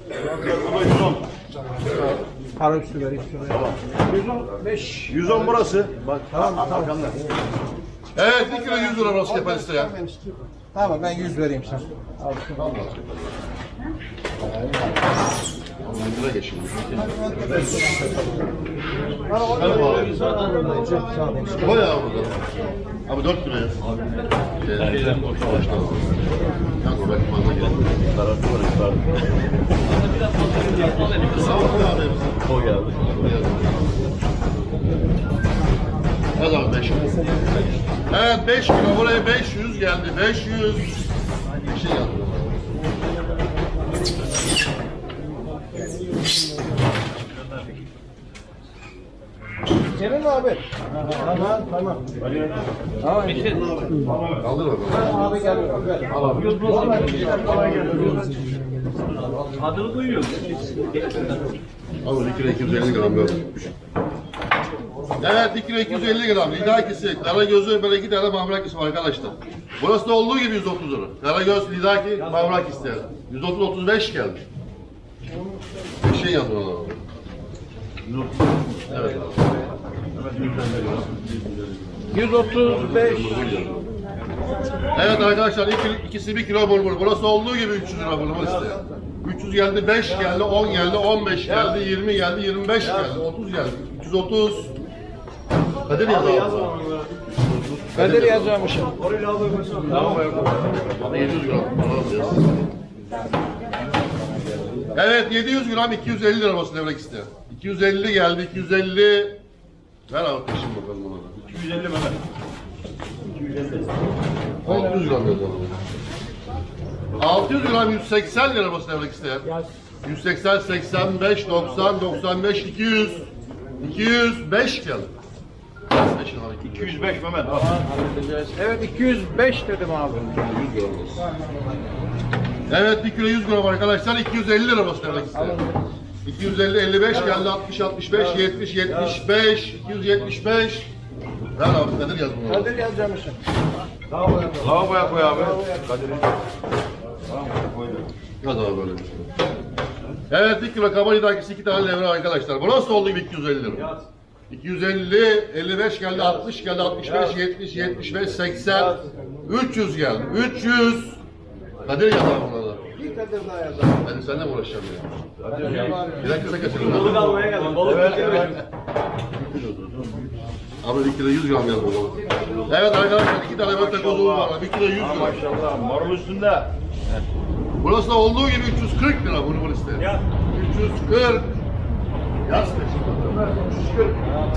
Bu da 110. Para üstü ver üstü ver. 115. 110 burası. Bak Tamam tamam. Evet 1 kilo 100 lira burası kefal isteyen. Tamam ben 100 vereyim sana. Al şunu. Geçin. Sağ Koy abi burada. Abi 4 kilo yaz. Şey, şey, başla. Kanka belki fazla geldi. Tarafı var yukarıda. Sağ ol abi. O geldi. Yaz abi 5 kilo. Evet 5 kilo buraya 500 geldi. 500. Bir şey yazdı. Senin abi? Tamam tamam. Tamam. Kaldır bakalım. Abi gel. Al abi. Adını duyuyor. Al 1 kilo 250 gram böyle. Evet 1 kilo 250 gram. Lidakisi, Karagöz'ü böyle iki tane mamrakisi var arkadaşlar. Burası da olduğu gibi 130 lira. Karagöz, Lidaki, mamrakisi yani. 130-35 geldi. Bir şey yazın ona. Evet abi. 135. Evet arkadaşlar iki- ikisi 1 kilo bulgur. Burası olduğu gibi 300 lira bulgur isteyen. 300 geldi, 5 geldi, 10 geldi, 15 geldi, 20 geldi, 25 geldi, 30 geldi. 330. Kadir yaz abi. Kadir yazacağımışım. 700 gram. Evet 700 gram 250 lira basın devrek isteyen. 250 geldi 250. Ver peşin bakalım ona. da. 250 Mehmet. 600 gram yazalım. 600 gram 180 lira basın devrek isteyen. 180, 85, 90, 95, 200. 205 geldi. Peşin abi, 205. 205 Mehmet. Evet 205 dedim abi. 100 gram olsun. Evet 1 kilo 100 gram arkadaşlar 250 lira basın demek istedim. 250 55 geldi 60 65 70 75 275 Ver abi Kadir yaz bunu. Kadir yazacağımışım. Lavaboya koy abi. Kadir'in. Yaz abi böyle. Evet 1 kilo kabaridakisi 2 tane levre arkadaşlar. Bu nasıl oldu gibi 250 lira? 250, 55 geldi, 60 geldi, 65, 70, 75, 80, 300 geldi. 300. Kadir yaz abi buna da. Bir Kadir daha yazalım. Ben seninle mi uğraşacağım ya? Bir dakika sen kaçırın. Balık almaya geldim. Balık evet. Abi 1 kilo 100 gram yazdı balık. Evet arkadaşlar iki tane böyle takozu var. 1 kilo 100 gram. Maşallah. Marul üstünde. Burası da olduğu gibi 340 lira bunu istedim. Ya. 340. 340.